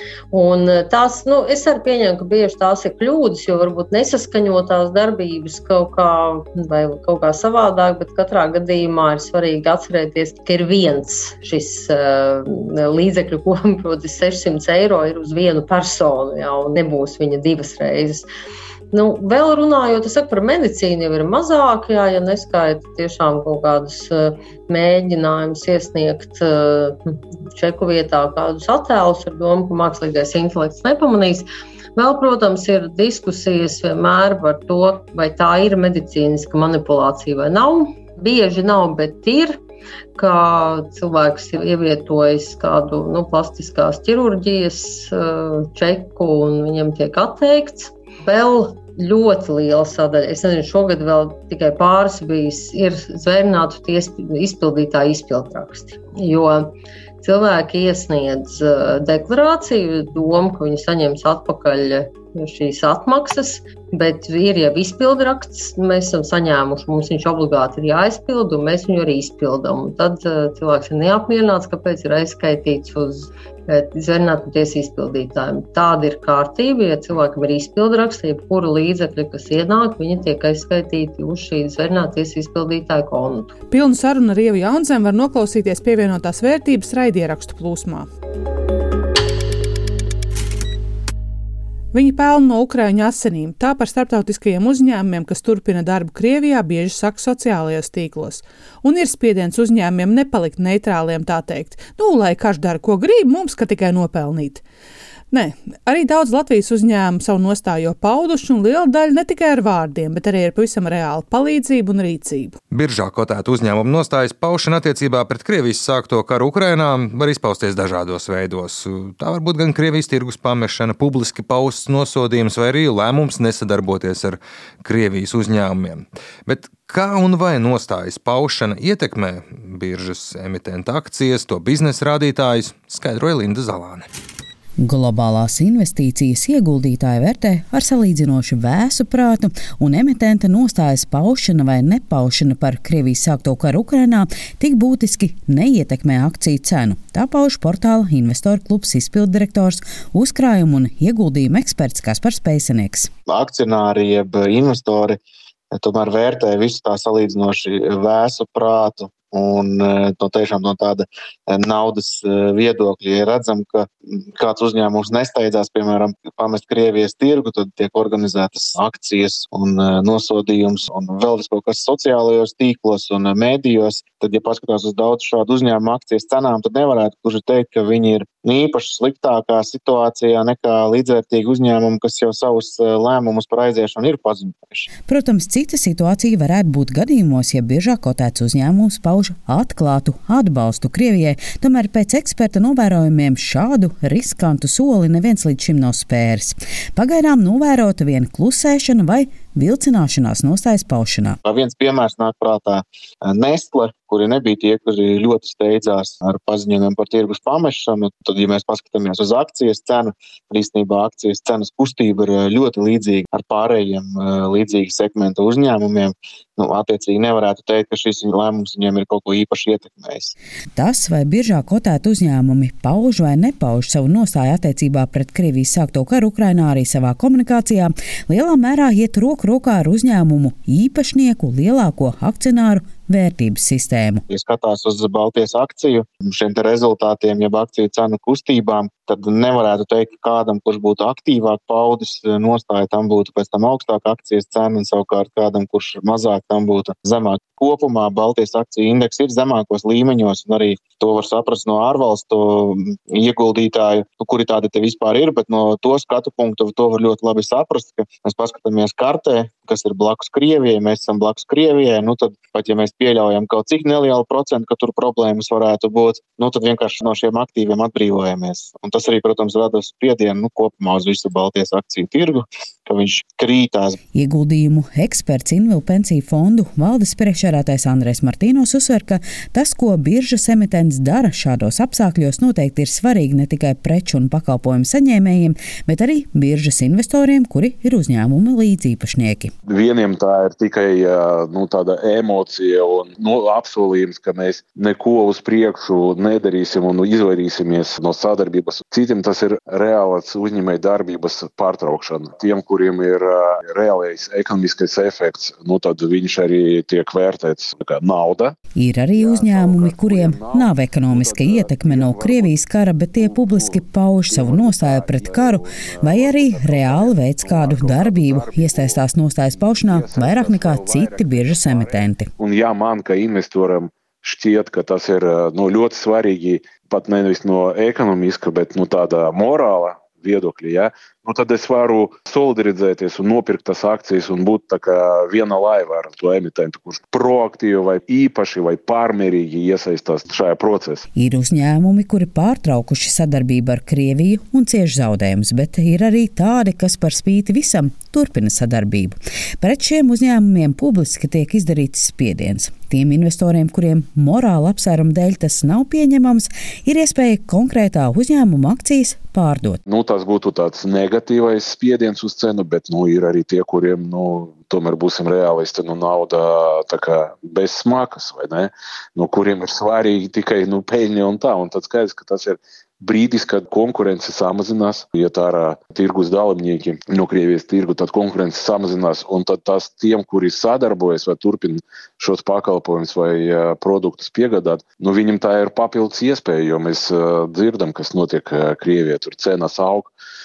Un uh, tās, nu, es arī pieņemu, ka bieži tās ir kļūdas, jo varbūt nesaskaņotās darbības kaut kā, vai kaut kā savādāk, bet katrā gadījumā ir svarīgi atcerēties, ka ir viens šis uh, līdzekļu kopums, proti 600 eiro ir uz vienu personu, jā, un nebūs viņa divas reizes. Nu, vēl runājot saku, par medicīnu, jau ir mazāk, jā, ja neskaita tiešām kaut kādus uh, mēģinājumus iesniegt uh, čeku vietā kādus attēlus ar domu, ka mākslīgais intelekts nepamanīs. Vēl, protams, ir diskusijas vienmēr par to, vai tā ir medicīniska manipulācija vai nav. Bieži nav, bet ir ka cilvēks ir ievietojis kādu nu, plastiskās ķirurģijas uh, čeku un viņam tiek atteikts. Vēl ļoti liela sadaļa. Es nezinu, šogad vēl tikai pāris bijis, ir zvērnātu izpildītāju izpildraksti. Jo cilvēki iesniedz uh, deklarāciju, domu, ka viņi saņems atpakaļ šīs atmaksas, bet ir jau izpildraksts, mēs esam saņēmuši, mums viņš obligāti ir jāizpild, un mēs viņu arī izpildām. Tad uh, cilvēks ir neapmierināts, kāpēc ir aizskaitīts uz Zvērnātu tiesu izpildītājiem. Tāda ir kārtība, ja cilvēkam ir izpildraksts, jebkura līdzekļa, kas ienāk, viņi tiek aizskaitīti uz šī zvērnātu tiesu izpildītāja kontu. Pilnu sarunu ar Ievu Jaunzēm var noklausīties pievienotās vērtības raidierakstu plūsmā. Viņi pelna no Ukrāņu asinīm. Tā par starptautiskajiem uzņēmumiem, kas turpina darbu Krievijā, bieži saka sociālajos tīklos. Un ir spiediens uzņēmumiem nepalikt neitrāliem, tā teikt. Nu, lai karš dara, ko grib, mums tikai nopelnīt. Nē, arī daudz Latvijas uzņēmumu savu nostāju pauduši, un liela daļa ne tikai ar vārdiem, bet arī ar pavisam reālu palīdzību un rīcību. Biržā kotēta uzņēmuma nostājas paušana attiecībā pret Krievijas sākto karu Ukrainā var izpausties dažādos veidos. Tā var būt gan Krievijas tirgus pamešana, publiski pausts nosodījums vai arī lēmums nesadarboties ar Krievijas uzņēmumiem. Bet Kā un vai nostājas paušana ietekmē biržas emitenta akcijas, to biznesa rādītājus, skaidroja Linda Zalāne. Globālās investīcijas ieguldītāji vērtē ar salīdzinoši vēsu prātu, un emitenta nostājas paušana vai nepaušana par Krievijas sākto karu Ukrainā tik būtiski neietekmē akciju cenu. Tā pauž portāla investoru klubs izpilddirektors, uzkrājumu un ieguldījumu eksperts Kaspars Peisenieks. Akcionāri jeb investori tomēr vērtē visu tā salīdzinoši vēsu prātu Un e, tiešām no tāda e, naudas e, viedokļa, ja redzam, ka kāds uzņēmums nesteidzās, piemēram, pamest Krievijas tirgu, tad tiek organizētas akcijas un nosodījums un vēl kaut kas sociālajos tīklos un mēdījos. Tad, ja paskatās uz daudz šādu uzņēmumu akcijas cenām, tad nevarētu gluži teikt, ka viņi ir īpaši sliktākā situācijā nekā līdzvērtīgi uzņēmumi, kas jau savus lēmumus par aiziešanu ir paziņojuši. Protams, cita situācija varētu būt gadījumos, ja biežāk kotēts uzņēmums pauž atklātu atbalstu Krievijai, tomēr pēc eksperta novērojumiem šādu riskantu soli neviens līdz šim nav spēris. Pagaidām novērota viena klusēšana vai vilcināšanās nostājas paušanā. Viens piemērs nāk prātā Nestle, kuri nebija tie, kuri ļoti steidzās ar paziņojumiem par tirgus pamešanu. Tad, ja mēs paskatāmies uz akcijas cenu, īstenībā akcijas cenas kustība ir ļoti līdzīga ar pārējiem līdzīga segmenta uzņēmumiem. Nu, attiecīgi nevarētu teikt, ka šis lēmums viņiem ir kaut ko īpaši ietekmējis. Tas, vai biežāk kotēti uzņēmumi pauž vai nepauž savu nostāju attiecībā pret Krievijas sākto karu Ukrainā arī savā komunikācijā, lielā mērā iet roku roku rokā ar uzņēmumu īpašnieku lielāko akcionāru vērtības sistēmu. Ja skatās uz Baltijas akciju, šiem rezultātiem, jeb akciju cenu kustībām, tad nevarētu teikt, ka kādam, kurš būtu aktīvāk paudis nostāja, tam būtu pēc tam augstāka akcijas cena, un savukārt kādam, kurš mazāk, tam būtu zemāk. Kopumā Baltijas akciju indeks ir zemākos līmeņos, un arī to var saprast no ārvalstu ieguldītāju, nu, kuri tādi te vispār ir, bet no to skatu punktu to var ļoti labi saprast, ka mēs paskatāmies kartē, kas ir blakus Krievijai, mēs esam blakus Krievijai, nu tad pat ja mēs pieļaujam kaut cik nelielu procentu, ka tur problēmas varētu būt, nu tad vienkārši no šiem aktīviem atbrīvojamies. Un tas arī, protams, rada spiedienu nu, kopumā uz visu Baltijas akciju tirgu, ka viņš krītās. Ieguldījumu eksperts Invilu pensiju fondu valdes priekšā patērētājs Andrēs Martīnos uzsver, ka tas, ko biržas emitents dara šādos apstākļos, noteikti ir svarīgi ne tikai preču un pakalpojumu saņēmējiem, bet arī biržas investoriem, kuri ir uzņēmuma līdzīpašnieki. Vieniem tā ir tikai nu, tāda emocija un nu, apsolījums, ka mēs neko uz priekšu nedarīsim un izvairīsimies no sadarbības. Citiem tas ir reāls uzņēmēja darbības pārtraukšana. Tiem, kuriem ir reālais ekonomiskais efekts, nu, tad viņš arī tiek vērtēts kā nauda. Ir arī uzņēmumi, kuriem nav ekonomiska ietekme no Krievijas kara, bet tie publiski pauž savu nostāju pret karu, vai arī reāli veids kādu darbību, iesaistās nostājas paušanā vairāk nekā citi biržas emitenti. Un ja man, kā investoram, šķiet, ka tas ir nu, ļoti svarīgi pat nevis no ekonomiska, bet no nu, tāda morāla viedokļa, ja, nu, tad es varu solidarizēties un nopirkt tās akcijas un būt viena laiva ar to emitentu, kurš proaktīvi vai īpaši vai pārmērīgi iesaistās šajā procesā. Ir uzņēmumi, kuri pārtraukuši sadarbību ar Krieviju un cieši zaudējumus, bet ir arī tādi, kas par spīti visam turpina sadarbību. Pret šiem uzņēmumiem publiski tiek izdarīts spiediens. Tiem investoriem, kuriem morāla apsvērumu dēļ tas nav pieņemams, ir iespēja konkrētā uzņēmuma akcijas pārdot. Nu, tas būtu tāds negatīvs negatīvais spiediens uz cenu, bet nu, ir arī tie, kuriem nu, tomēr būsim realisti, nu, nauda bez smakas, vai ne? Nu, kuriem ir svarīgi tikai nu, peļņa un tā. Un tad skaidrs, ka tas ir brīdis, kad konkurence samazinās, iet ārā tirgus dalībnieki no Krievijas tirgu, tad konkurence samazinās. Un tad tas tiem, kuri sadarbojas vai turpina šos pakalpojumus vai produktus piegādāt, nu, viņam tā ir papildus iespēja, jo mēs dzirdam, kas notiek Krievijā. Tur cenas aug